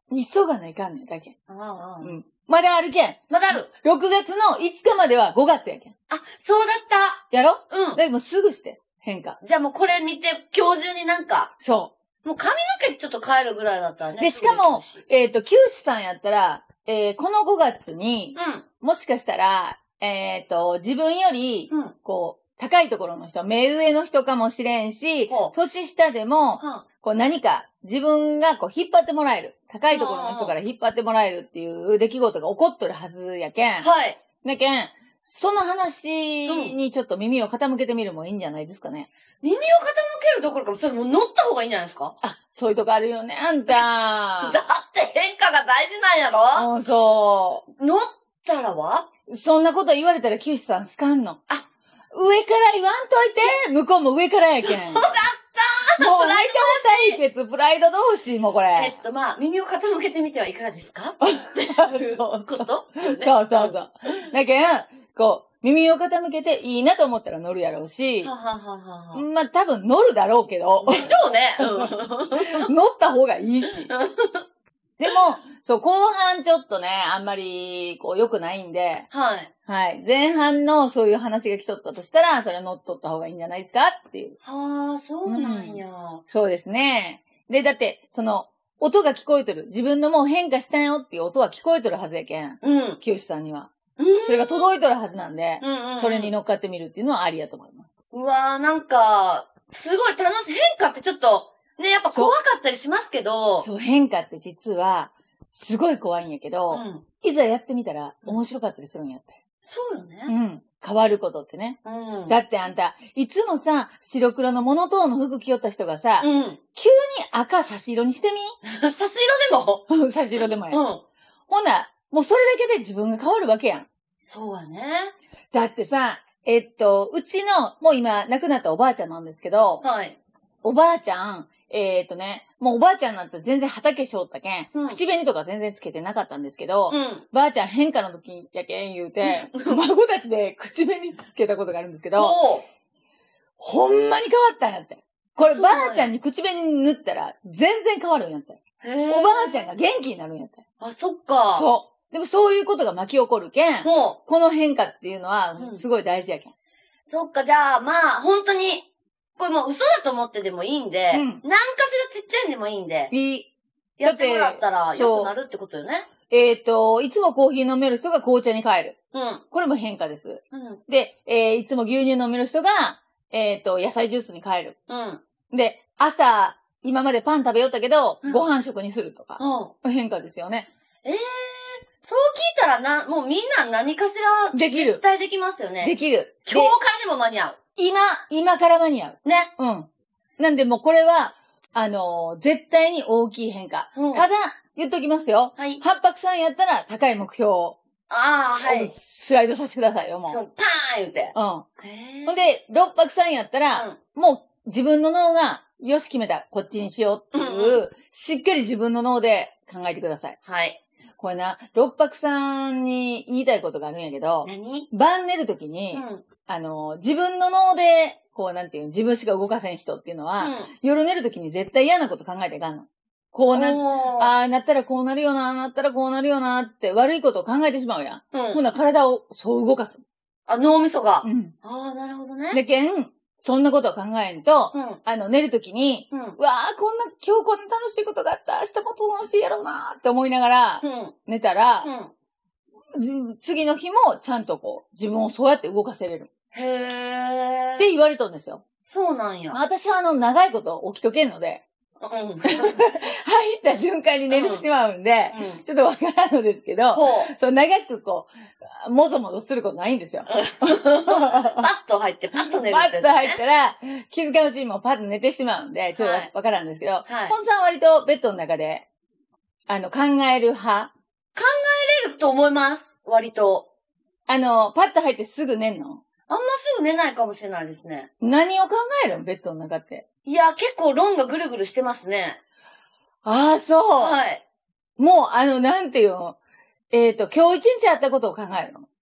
急がないかんねん、だけん。ああ、ああうん。まだあるけん。まだある。 6月の5日までは5月やけん。あ、そうだっやろた。うん。でもすぐして、変化。じゃあもうこれ見て、今日中になんか、そもう髪の毛ちょっと変えるぐらいだったらね。でしかもすうぐ。でえっ、と、九死さんやったら、えーこの5月き、にるしもしかしたら、えっ、と、自分より、うん。うん。こう、高いところの人、目上の人かもしれんしほう、年下でも、はこう何か自分がこう引っ張ってもらえる。高いところの人から引っ張ってもらえるっていう出来事が起こっとるはずやけん。はい。だけん、その話にちょっと耳を傾けてみるもいいんじゃないですかね。耳を傾けるどころか、それもう乗った方がいいんじゃないですかあ、そういうとこあるよね、あんた だっ。て変化が大事なんやろうん、そ乗ったらはう。そんなこと言われたら、キュさん好かんの。あ、上から言わんといて、向こうも上からやけん。そうだったもう、ライト対決、プライド同士、もうこえれっ。と、まあ、耳を傾けてみてはいかがです かそうそうことそうそうそうそう。だけん、こう、耳を傾けていいなと思ったら乗るやろうし、ははははは。まあ多分乗るだろうけど で、しょうね。うん。乗った方がいい し。でも、そう、後半ちょっとね、あんまり、こう、良くないんで、はい。はい。前半のそういう話が来とったとしたら、それは乗っとった方がいいんじゃないですかっていう。はあ、そうなんや。そうですね。で、だって、その、音が聞こえとる。自分のもう変化したよっていう音は聞こえとるはずやけん。うん。清さんには。うんそれが届いとるはずなんで、うんうん。それに乗っかってみるっていうのはありやと思います。うわー、なんか、すごい楽しい。変化ってちょっと、ね、やっぱ怖かったりしますけど。そう、変化って実は、すごい怖いんやけど、ん。いざやってみたら面白かったりするんやって。そうようね。ん。変わることってね。うん。だってあんた、いつもさ、白黒のモノトーンの服着よった人がさ、うん。 赤差し色にして差し色でも。み差し色でもや。うん。ほな、もうそれだけで自分が変わるわけやん。そうはね。だってさ、えっと、うちの、もう今亡くなったおばあちゃんなんですけど、はい。おばあちゃん、えーっとね、もうおばあちゃんなんて全然畑しょったけん、うん口紅とか全然つけてなかったんですけど、うん。ばあちゃん変化の時やけん言うて、孫たちで口紅つけたことがあるんですけど、おうほんまに変わったんやって。これすばごいあちゃんに口紅塗ったら全然変わるんやって。へおーばあちゃんが元気になるんやって。あ、そっか。そう。でもそういうことが巻き起こるけん、もこの変化っていうのうはんすごい大事やけん。う、そっか、じゃあ、まあ、本当に、これもう嘘だと思ってでもいいんで、う何んかしらちっちゃいんでもいいんで、いいやってもらっただっらて良くなるってことよね。えっ、と、いつもコーヒー飲める人が紅茶に変える。うん。これも変化です。うん。で、えーいつも牛乳飲める人が、えっ、と、野菜ジュースに変える。うん。で、朝、今までパン食べよったけどうん、ご飯食にするとか。うん。変化ですよね。そう聞いたらな、もうみんな何かしら、できる絶。対できますよね。できる。今日からでも間に合で今、今から間に合う。う。ね。うん。なんでもうこれは、あのー絶対に大きい変化。うんただ、言っときますよ。はい。八白さんやったら高い目標をああ、はい。スライドさせてくださいよ、も。そうのパーン言って。うへん。ーほんで、六白さんやったら、うんもう自分の脳が、よし決めた、こっちにしようっていう、うんしっかり自分の脳で考えてください。はい。これな、六白さんに言いたいことがあるんやけど、何晩寝るときに、うん。うん。あの、自分の脳で、こうなんていうの、自分しか動かせん人っていうのは、夜寝るときに絶対嫌なこと考えていかんの。こうな、おーああ、なったらこうなるよな、なったらこうなるよなって悪いことを考えてしまうやん。うほん。な体をそう動かす。あ、脳みそが。うん。ああ、なるほどね。でけん、そんなことを考えんと、うん。あの、寝るときに、うん。うわあ、こんな、今日こんな楽しいことがあった、明日も楽しいやろうなって思いながらうん。うん。寝たら、うん。次の日もちゃんとこう、自分をそうやって動かせれる。へっえ。て言われとんですよ。そうなんや。私はあの、長いこと起きとけんので、うん。 うん。入った瞬間に寝てしまうんで、ちょっとわからんのですけど、ほう。そう、長くこう、もぞもぞすることないんですよ。パッと入って、パッと寝るパってね。ッと入ったら、気づかんうちにもうパッと寝てしまうんで、ちょっとわはいわからんですけど、はい。本さんは割とベッドの中で、あの、考える派寝ると思います。割と。あの、パッと入ってすぐ寝んのあんますぐ寝ないかもしれないですね。何を考えるんベッドの中って。いや、結構論がぐるぐるしてますね。ああ、そう。はい。もう、あの、なんていうのえっ、と、今日一日あったことを考えるの。今